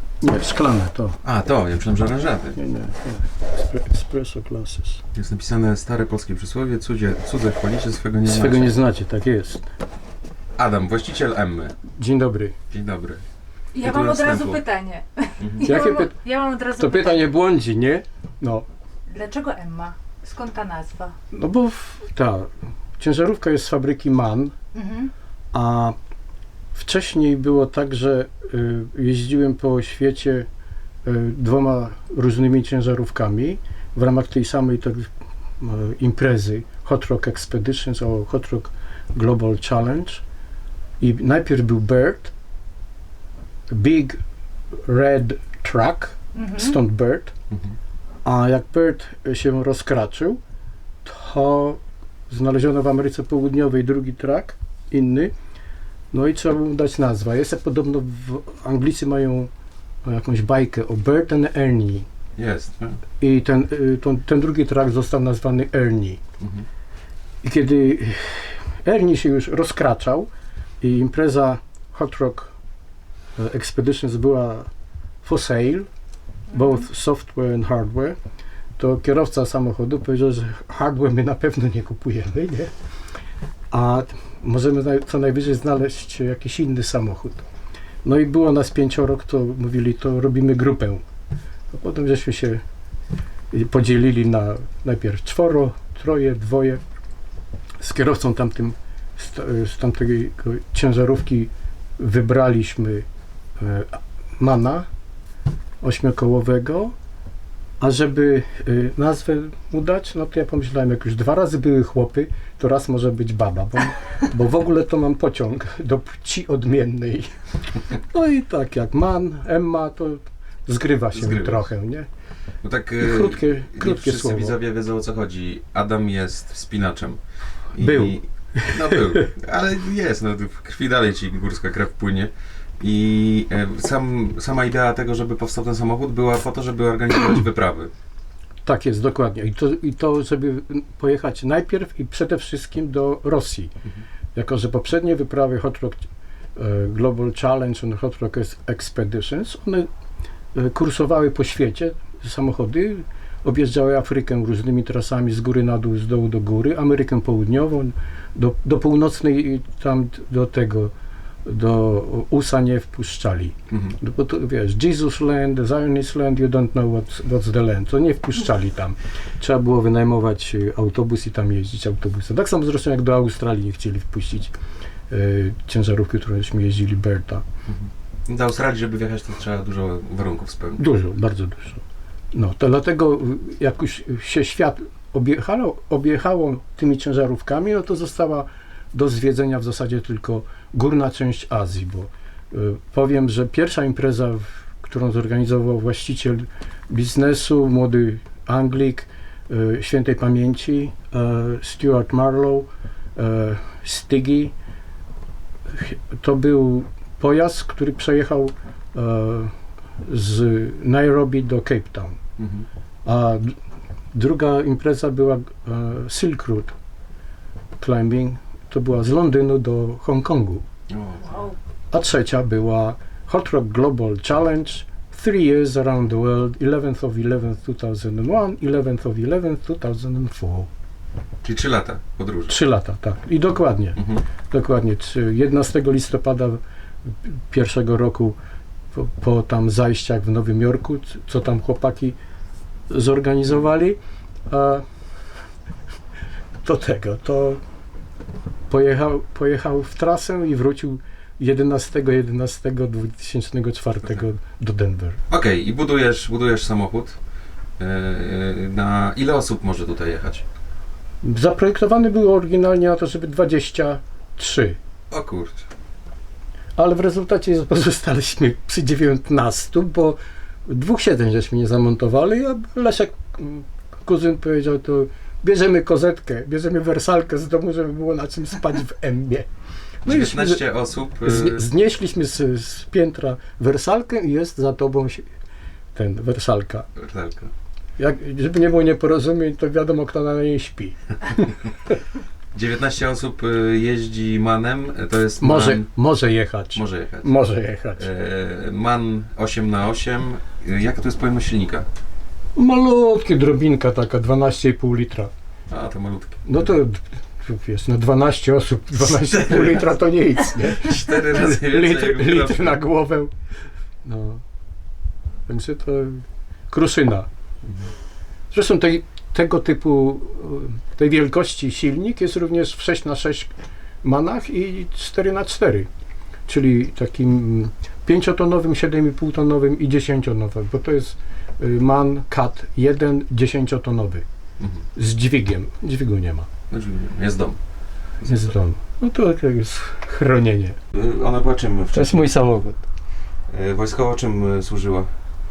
Nie, szklane to. A, to, ja myślałem, że. Nie, nie, nie. Espre- Espresso Classes. Jest napisane stare polskie przysłowie, cudzie, cudze chwalicie, swego nie Swego znacie. nie znacie, tak jest. Adam, właściciel Emmy. Dzień dobry. Dzień dobry. Ja Tytuł mam od razu wstępu. pytanie. Ja Jakie mam, py- ja mam od razu To pytanie błądzi, nie? No. Dlaczego Emma? Skąd ta nazwa? No bo w, ta ciężarówka jest z fabryki MAN, Mhm. a wcześniej było tak, że y, jeździłem po świecie y, dwoma różnymi ciężarówkami w ramach tej samej tak, y, imprezy Hot Rock Expeditions o Hot Rock Global Challenge i najpierw był Bird, Big Red Truck, Mhm. stąd Bird, Mhm. a jak Bird się rozkraczył, to znaleziono w Ameryce Południowej drugi track, inny, no i trzeba mu dać nazwę. Jest podobno, w, Anglicy mają jakąś bajkę o Bert and Ernie Jest. tak? i ten, y, ten, ten drugi track został nazwany Ernie. Mhm. I kiedy Ernie się już rozkraczał i impreza Hot Rock e, Expeditions była for sale, both software and hardware, to kierowca samochodu powiedział, że hardware my na pewno nie kupujemy, nie? A możemy co najwyżej znaleźć jakiś inny samochód. No i było nas pięcioro, kto mówili, to robimy grupę. A potem żeśmy się podzielili na najpierw czworo, troje, dwoje. Z kierowcą tamtym z, ta- z tamtej ciężarówki wybraliśmy e, Mana ośmiokołowego, a żeby y, nazwę mu dać, no to ja pomyślałem, jak już dwa razy były chłopy, to raz może być baba, bo, bo w ogóle to mam pociąg do płci odmiennej. No i tak jak Man, Emma, to zgrywa się Zgrywa trochę, nie? No tak, I krótkie, nie krótkie wszyscy słowo. widzowie wiedzą o co chodzi. Adam jest wspinaczem. I, Był. No był, ale jest, no w krwi dalej ci górska krew płynie. I e, sam, sama idea tego, żeby powstał ten samochód była po to, żeby organizować wyprawy. Tak jest, dokładnie. I to, I to, żeby pojechać najpierw i przede wszystkim do Rosji. Jako, że poprzednie wyprawy Hot Rock e, Global Challenge and Hot Rock Ex- Expeditions, one e, kursowały po świecie, samochody, objeżdżały Afrykę różnymi trasami z góry na dół, z dołu do góry, Amerykę Południową, do, do północnej i tam do tego, do USA nie wpuszczali. Mhm. No bo to wiesz, Jesus Land, Zionist Land, you don't know what's, what's the land. To nie wpuszczali tam. Trzeba było wynajmować y, autobus i tam jeździć autobusem. Tak samo zresztą jak do Australii nie chcieli wpuścić y, ciężarówki, któreśmy jeździli Berta. Do Australii, żeby wjechać, to trzeba dużo warunków spełnić. Dużo, bardzo dużo. No to dlatego y, jak już się świat objechało, objechało tymi ciężarówkami, no to została do zwiedzenia w zasadzie tylko górna część Azji, bo y, powiem, że pierwsza impreza, którą zorganizował właściciel biznesu, młody Anglik, y, świętej pamięci, y, Stuart Marlow, y, Stiggy, to był pojazd, który przejechał e, z Nairobi do Cape Town. Mhm. A druga impreza była e, Silk Route Climbing. To była z Londynu do Hongkongu. A trzecia była Hot Rock Global Challenge. Three years around the world, 11th of 11th 2001, 11th of 11th 2004. czyli trzy lata podróży. Trzy lata, tak. I dokładnie. Mhm. Dokładnie. Trzy- 11 listopada pierwszego roku po, po tam zajściach w Nowym Jorku, co tam chłopaki zorganizowali, a do tego, to pojechał, pojechał w trasę i wrócił 11.11.2004 do Denver. Okej, i budujesz, budujesz samochód. E, e, Na ile osób może tutaj jechać? Zaprojektowany był oryginalnie na to, żeby 23 O kurczę. Ale w rezultacie pozostaliśmy przy 19, bo dwóch siedzeń żeśmy nie zamontowali, a Leszek, mm, kuzyn powiedział, to bierzemy kozetkę, bierzemy wersalkę z domu, żeby było na czym spać w Emmie. No i 19 osób. znie, znieśliśmy z, z piętra wersalkę i jest za tobą ten wersalka. Wersalka. Jak, żeby nie było nieporozumień, to wiadomo, kto na niej śpi. 19 osób e, jeździ manem. e, To jest Może, man, może jechać. może jechać. Może jechać. E, Man 8 na 8 E, Jaka to jest pojemność silnika? Malutkie drobinka taka, 12,5 litra. A, to malutkie. No to wiesz, na 12 osób 12,5 litra to nic, nie? 4 razy więcej. Litr, litr na głowę. No. Także to kruszyna. Zresztą tej, tego typu, tej wielkości silnik jest również w 6 na 6 manach i 4 na 4 czyli takim 5-tonowym, 7,5 tonowym i 10-tonowym, bo to jest y, MAN CAT 1 10-tonowy Mhm. z dźwigiem. Dźwigu nie ma. No, Jest dom. Jest dom. No to tak jest chronienie. E, Ona była czym To jest wcześniej? mój samochód. E, Wojskowo czym służyła?